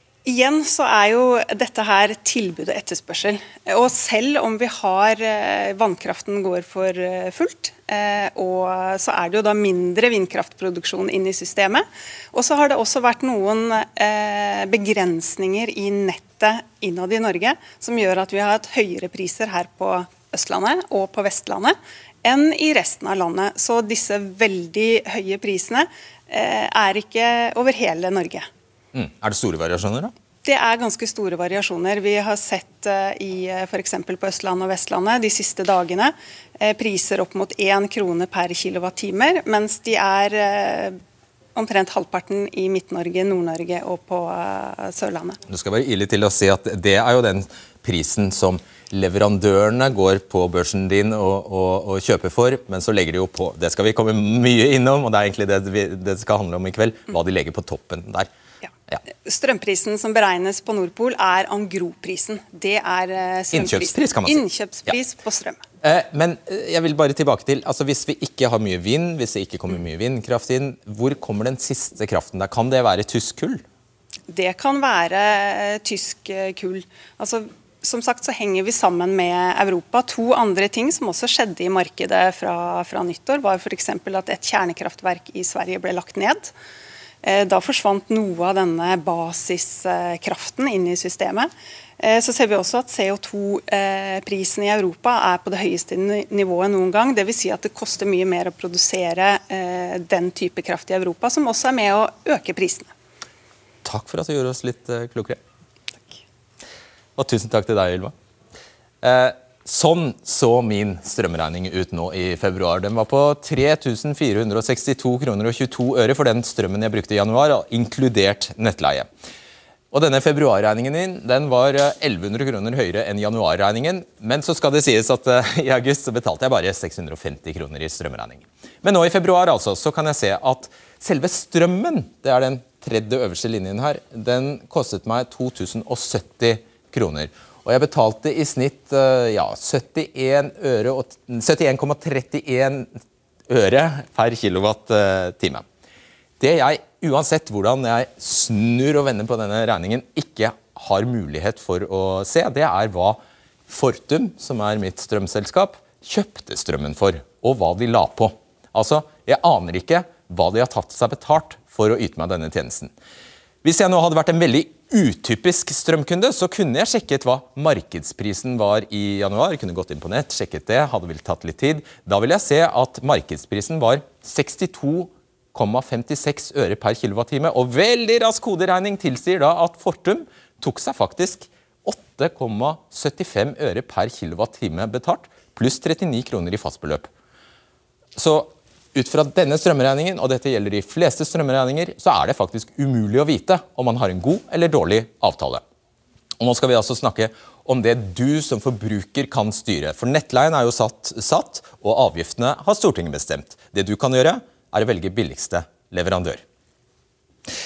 igjen så er jo dette her tilbud og etterspørsel. Og selv om vi har eh, vannkraften går for eh, fullt, og så er det jo da mindre vindkraftproduksjon inn i systemet. Og så har det også vært noen begrensninger i nettet innad i Norge som gjør at vi har hatt høyere priser her på Østlandet og på Vestlandet enn i resten av landet. Så disse veldig høye prisene eh, er ikke over hele Norge. Mm. Er det store variasjoner, da? Det er ganske store variasjoner. Vi har sett uh, i uh, f.eks. på Østlandet og Vestlandet de siste dagene priser opp mot 1 krone per kilowattimer, mens de er omtrent halvparten i Midt-Norge, Nord-Norge og på Sørlandet. Du skal bare ille til å si at Det er jo den prisen som leverandørene går på børsen din og, og, og, kjøper for, men så legger de jo på Det skal vi komme mye innom, og det er egentlig det vi, det skal handle om i kveld. Hva de legger på toppen der. Ja. Strømprisen som beregnes på Nordpol, er angroprisen. Det er eh, Innkjøpspris, kan man si. Innkjøpspris ja. på strøm. Eh, men eh, jeg vil bare tilbake til, altså hvis vi ikke har mye vind, hvis det ikke kommer mye vindkraft inn, hvor kommer den siste kraften der? Kan det være tysk kull? Det kan være eh, tysk kull. Altså, som sagt så henger vi sammen med Europa. To andre ting som også skjedde i markedet fra, fra nyttår, var f.eks. at et kjernekraftverk i Sverige ble lagt ned. Eh, da forsvant noe av denne basiskraften inn i systemet. Eh, så ser vi også at CO2-prisen i Europa er på det høyeste nivået noen gang. Dvs. Si at det koster mye mer å produsere eh, den type kraft i Europa, som også er med å øke prisene. Takk for at du gjorde oss litt klokere. Og tusen takk til deg, Ylva. Eh, sånn så min strømregning ut nå i februar. Den var på 3462 kroner og 22 øre for den strømmen jeg brukte i januar, inkludert nettleie. Og denne Februarregningen din den var 1100 eh, kroner høyere enn januarregningen. Men så skal det sies at uh, i august så betalte jeg bare 650 kroner i strømregning. Men nå i februar altså, så kan jeg se at Selve strømmen, det er den tredje øverste linjen her, den kostet meg 2070 kroner. Og jeg betalte i snitt eh, ja, 71,31 øre per kilowatt-time. Det jeg, uansett hvordan jeg snur og vender på denne regningen, ikke har mulighet for å se, det er hva Fortum, som er mitt strømselskap, kjøpte strømmen for, og hva de la på. Altså, Jeg aner ikke hva de har tatt seg betalt for å yte meg denne tjenesten. Hvis jeg nå hadde vært en veldig utypisk strømkunde, så kunne jeg sjekket hva markedsprisen var i januar. Kunne gått inn på nett, sjekket det, hadde vel tatt litt tid. Da vil jeg se at markedsprisen var 62,56 øre per kWt. Og veldig rask koderegning tilsier da at Fortum tok seg faktisk 8,75 øre per kWt betalt, pluss 39 kroner i fastbeløp. Så ut fra denne strømregningen, og dette gjelder de fleste strømregninger, så er det faktisk umulig å vite om man har en god eller dårlig avtale. Og Nå skal vi altså snakke om det du som forbruker kan styre. For nettleien er jo satt, satt, og avgiftene har Stortinget bestemt. Det du kan gjøre, er å velge billigste leverandør.